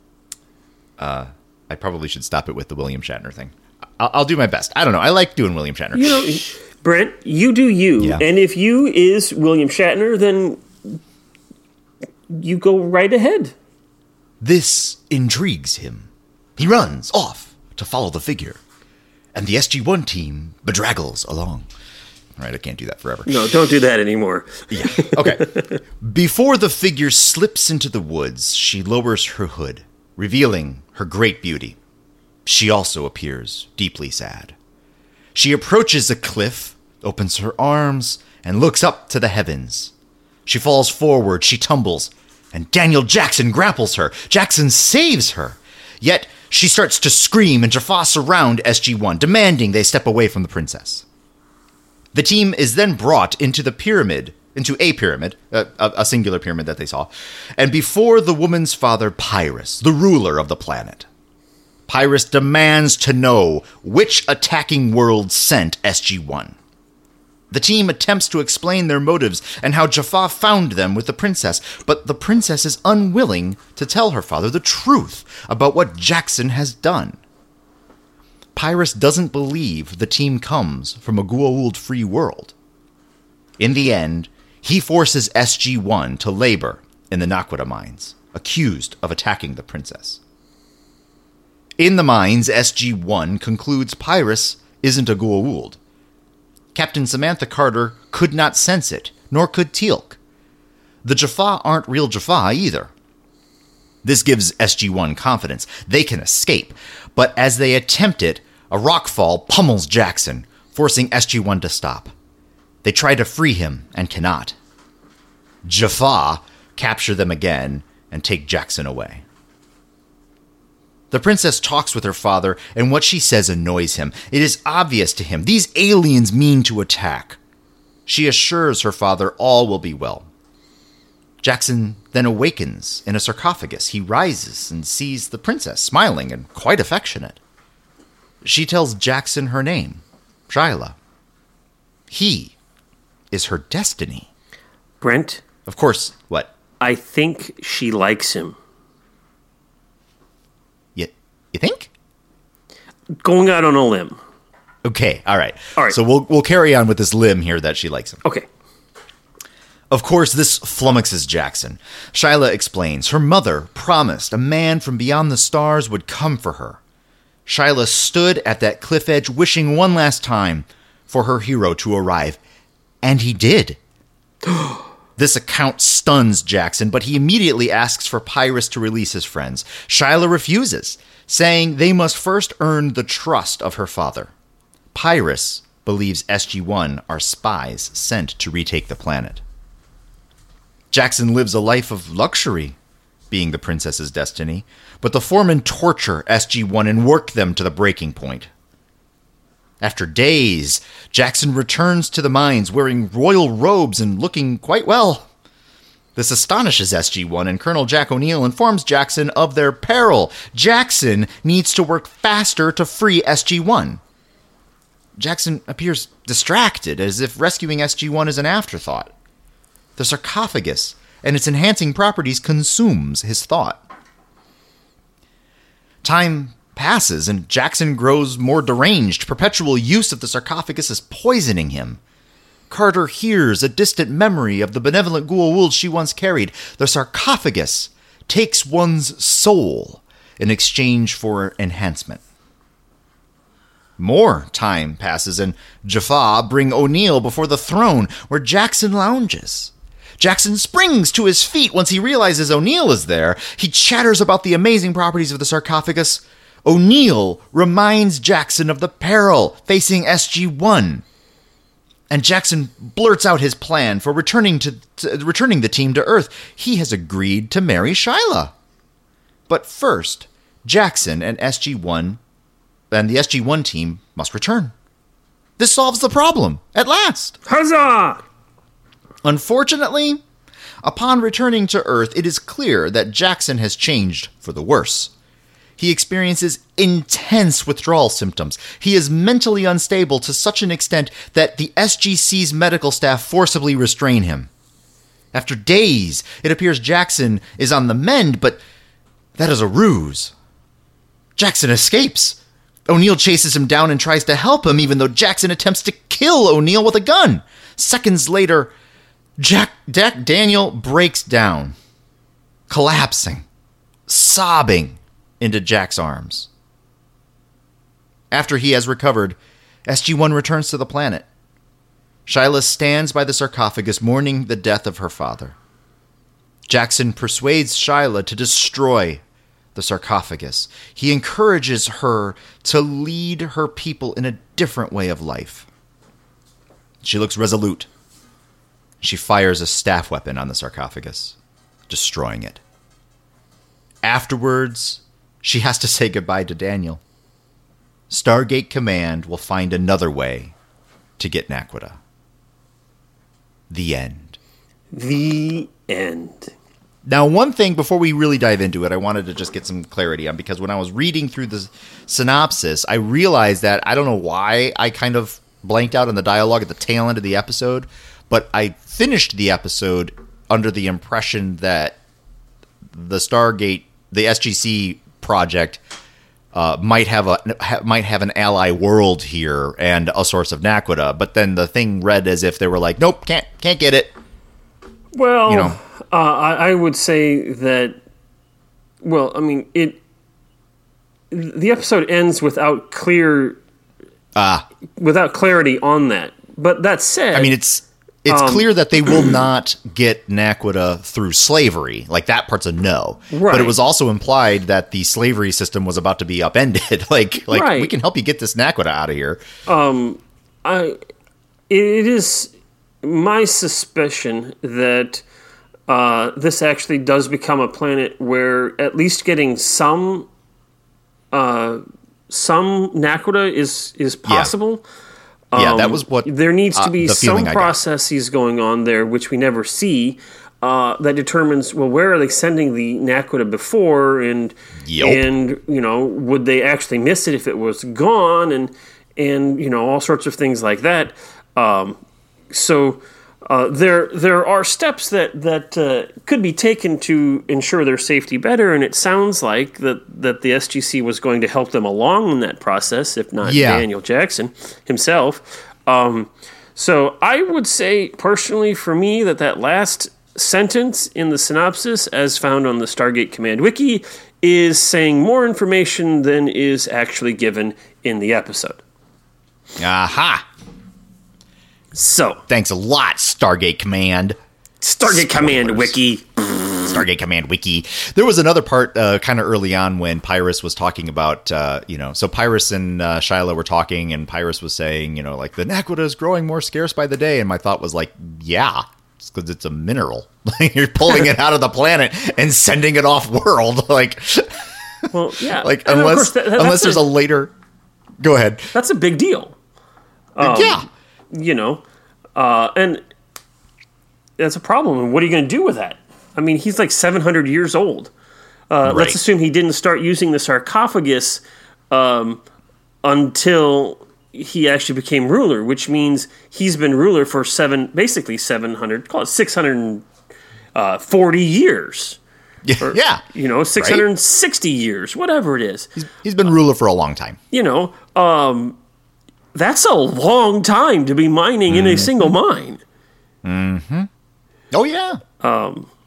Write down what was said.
Uh, I probably should stop it with the William Shatner thing. I'll, I'll do my best. I don't know. I like doing William Shatner. You know, Brent, you do you. Yeah. And if you is William Shatner, then you go right ahead. This intrigues him. He runs off to follow the figure, and the SG1 team bedraggles along. All right, I can't do that forever. No, don't do that anymore. Yeah. Okay. Before the figure slips into the woods, she lowers her hood, revealing her great beauty. She also appears deeply sad. She approaches a cliff, opens her arms, and looks up to the heavens. She falls forward, she tumbles, and Daniel Jackson grapples her. Jackson saves her. Yet she starts to scream, and Jaffa surround SG1, demanding they step away from the princess. The team is then brought into the pyramid, into a pyramid, a, a, a singular pyramid that they saw, and before the woman's father, Pyrrhus, the ruler of the planet. Pyrrhus demands to know which attacking world sent SG 1. The team attempts to explain their motives and how Jaffa found them with the princess, but the princess is unwilling to tell her father the truth about what Jackson has done. Pyrrhus doesn't believe the team comes from a Goa'uld free world. In the end, he forces SG 1 to labor in the Naquadah mines, accused of attacking the princess. In the mines, SG 1 concludes Pyrrhus isn't a Goa'uld. Captain Samantha Carter could not sense it, nor could Teal'c. The Jaffa aren't real Jaffa either. This gives SG1 confidence. They can escape, but as they attempt it, a rockfall pummels Jackson, forcing SG1 to stop. They try to free him and cannot. Jaffa capture them again and take Jackson away. The princess talks with her father, and what she says annoys him. It is obvious to him these aliens mean to attack. She assures her father all will be well. Jackson then awakens in a sarcophagus. He rises and sees the princess, smiling and quite affectionate. She tells Jackson her name, Shyla. He is her destiny. Brent, Of course, what? I think she likes him. You think? Going out on a limb. Okay, all right. All right. So we'll we'll carry on with this limb here that she likes him. Okay. Of course, this flummoxes Jackson. Shyla explains her mother promised a man from beyond the stars would come for her. Shyla stood at that cliff edge wishing one last time for her hero to arrive, and he did. this account stuns Jackson, but he immediately asks for Pyrus to release his friends. Shyla refuses, saying they must first earn the trust of her father. Pyrus believes SG 1 are spies sent to retake the planet. Jackson lives a life of luxury, being the princess's destiny, but the foremen torture SG 1 and work them to the breaking point. After days, Jackson returns to the mines wearing royal robes and looking quite well. This astonishes SG 1, and Colonel Jack O'Neill informs Jackson of their peril. Jackson needs to work faster to free SG 1. Jackson appears distracted, as if rescuing SG 1 is an afterthought. The sarcophagus and its enhancing properties consumes his thought. Time passes and Jackson grows more deranged. Perpetual use of the sarcophagus is poisoning him. Carter hears a distant memory of the benevolent Goa'uld she once carried. The sarcophagus takes one's soul in exchange for enhancement. More time passes, and Jaffa bring O'Neill before the throne, where Jackson lounges. Jackson springs to his feet once he realizes O'Neill is there. He chatters about the amazing properties of the sarcophagus. O'Neill reminds Jackson of the peril facing SG 1. And Jackson blurts out his plan for returning to, to, returning the team to Earth. He has agreed to marry Shyla. But first, Jackson and SG1 and the SG1 team must return. This solves the problem at last. Huzzah! Unfortunately, upon returning to Earth, it is clear that Jackson has changed for the worse. He experiences intense withdrawal symptoms. He is mentally unstable to such an extent that the SGC's medical staff forcibly restrain him. After days, it appears Jackson is on the mend, but that is a ruse. Jackson escapes. O'Neill chases him down and tries to help him, even though Jackson attempts to kill O'Neill with a gun. Seconds later, Jack, Jack Daniel breaks down, collapsing, sobbing into Jack's arms. After he has recovered, SG 1 returns to the planet. Shyla stands by the sarcophagus mourning the death of her father. Jackson persuades Shyla to destroy the sarcophagus. He encourages her to lead her people in a different way of life. She looks resolute. She fires a staff weapon on the sarcophagus, destroying it. Afterwards, she has to say goodbye to Daniel. Stargate Command will find another way to get Naquadah. The end. The end. Now, one thing before we really dive into it, I wanted to just get some clarity on because when I was reading through the synopsis, I realized that I don't know why I kind of blanked out on the dialogue at the tail end of the episode, but I finished the episode under the impression that the Stargate, the SGC project, uh, might have a ha, might have an ally world here and a source of Naquadah, but then the thing read as if they were like, nope, can't can't get it. Well, You know. uh, I, I would say that. Well, I mean it. The episode ends without clear, Ah, without clarity on that. But that said, I mean, it's it's clear that they will not get Naquadah through slavery. Like that part's a no. But it was also implied that the slavery system was about to be upended. like like Right. we can help you get this Naquadah out of here. I it is my suspicion that uh, this actually does become a planet where at least getting some uh, some Naquita is is possible. yeah, that was what Um, There needs uh, to be the some feeling I got. processes going on there, which we never see. Uh, that determines well where are they sending the Naquadah before and Yup. and you know would they actually miss it if it was gone and and you know all sorts of things like that. Um, so uh, there there are steps that that uh, could be taken to ensure their safety better, and it sounds like that that the SGC was going to help them along in that process, if not Yeah. Daniel Jackson himself. Um, so I would say personally, for me, that that last sentence in the synopsis, as found on the Stargate Command Wiki, is saying more information than is actually given in the episode. Aha! So Thanks a lot, Stargate Command. Stargate Command Wiki. Stargate Command Wiki. There was another part uh, kind of early on when Pyrus was talking about, uh, you know, so Pyrus and uh, Shyla were talking, and Pyrus was saying, you know, like the Naquadah is growing more scarce by the day. And my thought was like, yeah, because it's a mineral. You're pulling it out of the planet and sending it off world. like, Well, yeah. like And unless that- unless there's a later. Go ahead. that's a big deal. Um, yeah. You know, uh, and that's a problem. And what are you going to do with that? I mean, he's like 700 years old. Uh, Right. Let's assume he didn't start using the sarcophagus um, until he actually became ruler, which means he's been ruler for seven, basically 700, call it 640 years. yeah. You know, 660 years, whatever it is. He's been ruler for a long time. you know, um, that's a long time to be mining in a single mine. Hmm. Oh, yeah. Um.